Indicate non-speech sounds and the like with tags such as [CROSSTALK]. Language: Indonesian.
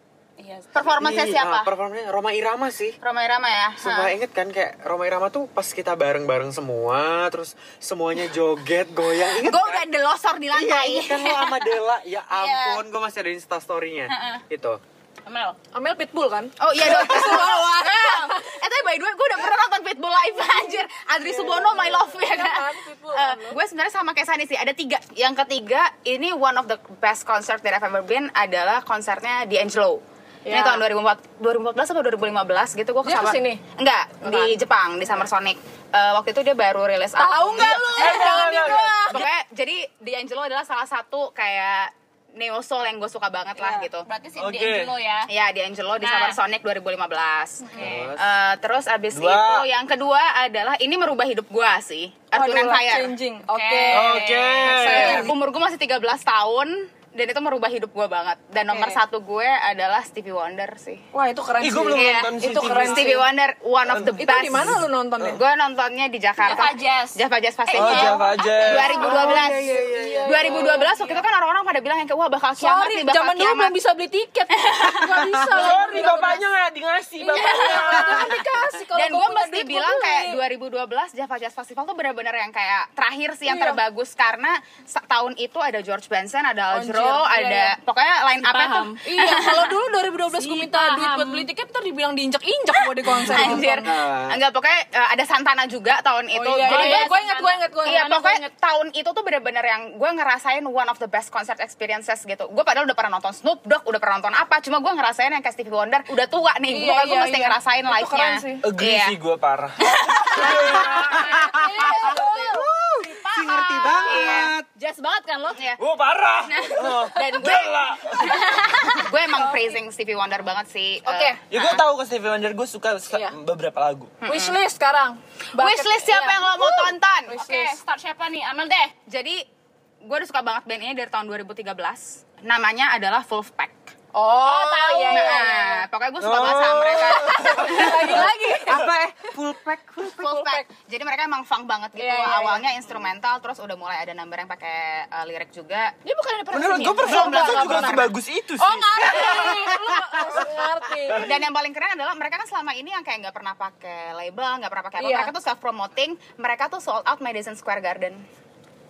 Iya. Performanya siapa? ah, performanya Roma Irama sih. Roma Irama ya. Sumpah inget kan kayak Roma Irama tuh pas kita bareng-bareng semua Terus semuanya joget, goyang Inget Gue kan? udah delosor di Iya lantai. inget kan lo sama Dela Ya ampun, gue masih ada instastorynya Itu Amel. Amel Pitbull kan Oh iya dong, [LAUGHS] Subono. Eh tapi by the way, gue udah pernah nonton Pitbull live [LAUGHS] anjir. Adri Subono, My Love ya kan. Kan, Pitbull, Eh, gue sebenarnya sama kayak Sani sih, ada tiga. Yang ketiga, ini one of the best concert that I've ever been adalah konsernya D'Angelo. Ini Ya. tahun 2014, 2014 atau 2015 gitu gue Dia ke sini? Enggak, di Jepang, di Summer Sonic. Eh, waktu itu dia baru rilis tahu album. nggak lu Eh, jangan, Pokoknya jadi D'Angelo adalah salah satu kayak neo soul yang gue suka banget lah Iya. gitu. Berarti si Oke. D'Angelo ya. Ya, D'Angelo di Nah. Summer Sonic 2015. Terus Eh, terus abis Dua. itu yang kedua adalah ini merubah hidup gua sih. Earth, Wind Fire. changing oke Oke. Saya- Umur gue masih 13 tahun dan itu merubah hidup gua banget. Dan nomor Oke. satu gue adalah Stevie Wonder sih. wah itu keren Ih, sih gue belum Iya, nonton si itu keren TV. Stevie Wonder one of the itu best. di mana lu nontonnya Gue nontonnya di Jakarta. Java Jazz. Java Jazz Festival. Oh, Java Jazz. 2012. Oh, iya, iya, iya, 2012 waktu itu kan orang-orang pada bilang yang kayak wah bakal kiamat sorry nih, bakal zaman dulu belum bisa beli tiket [LAUGHS] nggak bisa Sorry, bapaknya nggak di ngasih bapaknya. [LAUGHS] Dikasih kalau dan gua gue mesti bilang kayak 2012 Java Jazz Festival tuh benar-benar yang kayak terakhir sih yang Iya. terbagus karena tahun itu ada George Benson, ada Anjir, Aljro, iya, ada iya. pokoknya line up tuh. Iya, [LAUGHS] kalau dulu 2012 gue Si minta duit paham. buat beli tiket ntar dibilang diinjek-injek gue di konser [LAUGHS] Anjir. Enggak pokoknya eh, ada Santana juga tahun itu. Oh iya, Jadi iya, gua- gue inget, gue inget, gue Iya inget. pokoknya tahun itu tuh bener-bener yang gue ngerasain one of the best concert experiences gitu. Gue padahal udah pernah nonton Snoop Dogg, udah pernah nonton apa, cuma gue ngerasain yang kayak Stevie Wonder udah tua nih. Iya, gue iya, mesti iya. ngerasain Itu live-nya. sih. Agree Iya. sih gue parah. [LAUGHS] Si ngerti banget Jazz banget kan lo? Iya. Gue parah. Dan gue [LAUGHS] gue emang praising Stevie Wonder banget sih. Oke. Eh, Ya gue tahu ke Stevie Wonder gue suka suka Iya. beberapa lagu. Wishlist sekarang. Bucket- Wishlist siapa iya. yang lo mau tonton? Oke, start siapa nih? Amel deh. Jadi gue udah suka banget band ini dari tahun 2013. Namanya adalah Wolfpack. Oh, tahu. iya, Nah, iya, iya. pokoknya gue suka banget sama mereka. Lagi-lagi. Apa eh? Full pack Full pack Wolfpack. Jadi mereka emang funk banget gitu. Iya, iya. Awalnya instrumental, terus udah mulai ada number yang pakai uh, lirik juga. Dia bukan ada Menurut gue performanya belum, juga sebagus itu sih. Oh, ngerti. Lu [LAUGHS] ngerti. Dan yang paling keren adalah mereka kan selama ini yang kayak nggak pernah pakai label, nggak pernah pakai apa. Iya. Mereka tuh self promoting. Mereka tuh sold out Madison Square Garden.